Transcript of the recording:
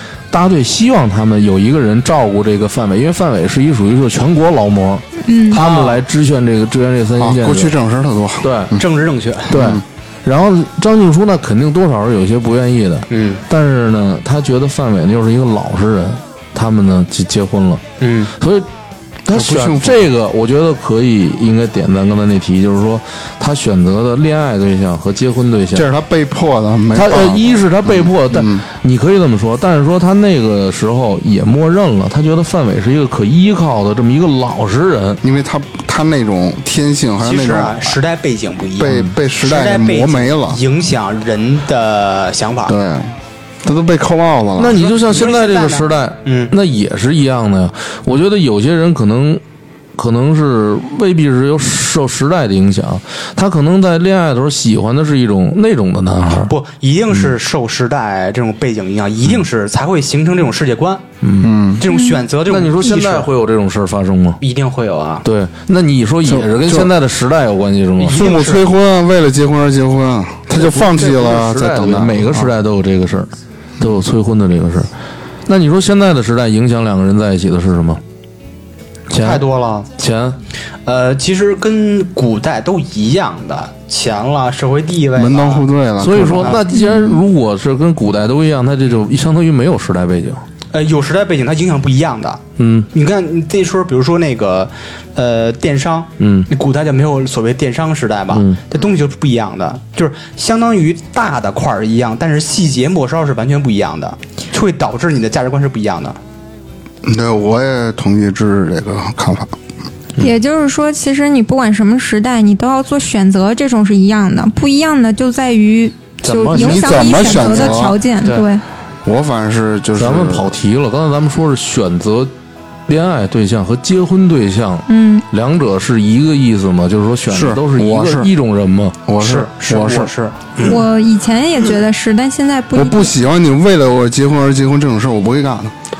大家队希望他们有一个人照顾这个范伟，因为范伟是一属于是全国劳模，嗯，他们来支援这个支援这三啊一线，，过去这种嗯事儿特多。对政治正确，对。然后张静初呢，肯定多少是有些不愿意的，嗯但是呢，他觉得范伟呢又是一个老实人，他们呢结结婚了，嗯所以他他不选幸福这个，我觉得可以应该点赞刚才那题，就是说他选择的恋爱对象和结婚对象这，是他被迫的，没嗯他办法呃，一是他被迫，但你可以这么说，但是说他那个时候也默认了，他觉得范伟是一个可依靠的这么一个老实人。因为他他那种天性还有其那实种啊，时代背景不一样，被被时时代给背磨景没了，影响人的想法。对，他都被扣帽子了。那你就像现在这个时现代，嗯那也是一样的呀。我觉得有些人可能。可能是未必是有受时代的影响，他可能在恋爱的时候喜欢的是一种那种的男孩儿，不一定嗯是受时代这种背景影响，一定是才会形成这种世界观，嗯，这种选择，这那种你说现意识在会有这种事儿发生吗？一定会有啊。对，那你说也是跟就现在的时代有关系是吗？父母催婚，为了结婚而结婚，他就放弃这个了时代再的等待。每个时代都有这个事儿，啊都有催婚的这个事儿。那你说现在的时代影响两个人在一起的是什么？钱太多了，钱，呃，其实跟古代都一样的，钱了，社会地位啦，啊门当户对了，所以各说种，那既然如果是跟古代都一样，那这就相当于没有时代背景。呃，有时代背景，它影响不一样的。嗯，你看，你这时候，比如说那个，呃，电商，嗯，古代就没有所谓电商时代吧？嗯，这东西就是不一样的，就是相当于大的块儿一样，但是细节末梢是完全不一样的，就会导致你的价值观是不一样的。对我也同意支持这个看法。也就是说，其实你不管什么时代，你都要做选择，这种是一样的。不一样的就在于怎就么影响你你怎么选择的选择条件，对对。我反正是就是咱们跑题了，刚才咱们说是选择恋爱对象和结婚对象，嗯，两者是一个意思吗？就是说选的是都是一我个是一种人吗？我是我是是是，我以前也觉得是，但现在不一我定。不喜欢你为了我结婚而结婚这种事儿，我不会干的。